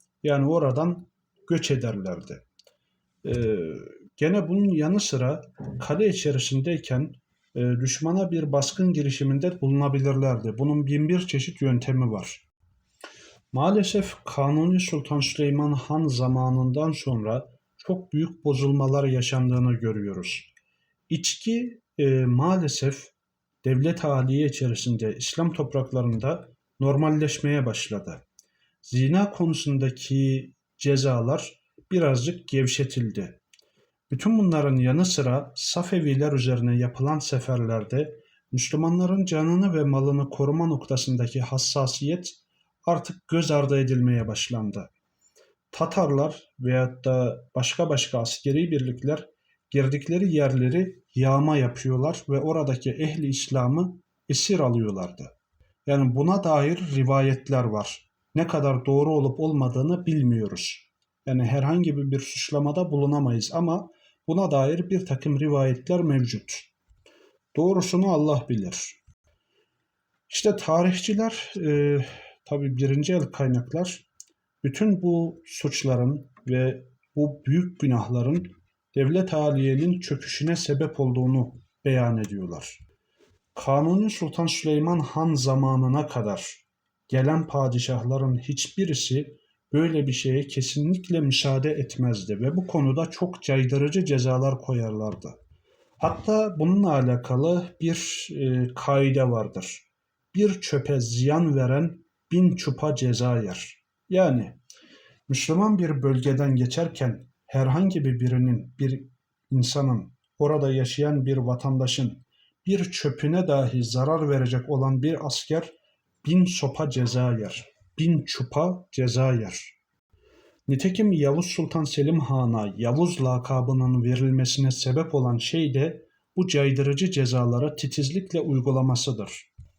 Yani oradan göç ederlerdi. Ee, gene bunun yanı sıra kale içerisindeyken e, düşmana bir baskın girişiminde bulunabilirlerdi. Bunun bin bir çeşit yöntemi var. Maalesef Kanuni Sultan Süleyman Han zamanından sonra çok büyük bozulmalar yaşandığını görüyoruz. İçki e, maalesef devlet haliye içerisinde İslam topraklarında normalleşmeye başladı. Zina konusundaki cezalar birazcık gevşetildi. Bütün bunların yanı sıra Safeviler üzerine yapılan seferlerde Müslümanların canını ve malını koruma noktasındaki hassasiyet artık göz ardı edilmeye başlandı. Tatarlar veyahut da başka başka askeri birlikler girdikleri yerleri yağma yapıyorlar ve oradaki ehli İslam'ı esir alıyorlardı. Yani buna dair rivayetler var. Ne kadar doğru olup olmadığını bilmiyoruz. Yani herhangi bir suçlamada bulunamayız ama Buna dair bir takım rivayetler mevcut. Doğrusunu Allah bilir. İşte tarihçiler, e, tabi birinci el kaynaklar, bütün bu suçların ve bu büyük günahların devlet haliyenin çöküşüne sebep olduğunu beyan ediyorlar. Kanuni Sultan Süleyman Han zamanına kadar gelen padişahların hiçbirisi böyle bir şeye kesinlikle müsaade etmezdi ve bu konuda çok caydırıcı cezalar koyarlardı. Hatta bununla alakalı bir e, kaide vardır. Bir çöpe ziyan veren bin çupa ceza yer. Yani Müslüman bir bölgeden geçerken herhangi bir birinin, bir insanın, orada yaşayan bir vatandaşın bir çöpüne dahi zarar verecek olan bir asker bin sopa ceza yer. Bin çupa ceza yer. Nitekim Yavuz Sultan Selim Han'a Yavuz lakabının verilmesine sebep olan şey de bu caydırıcı cezaları titizlikle uygulamasıdır.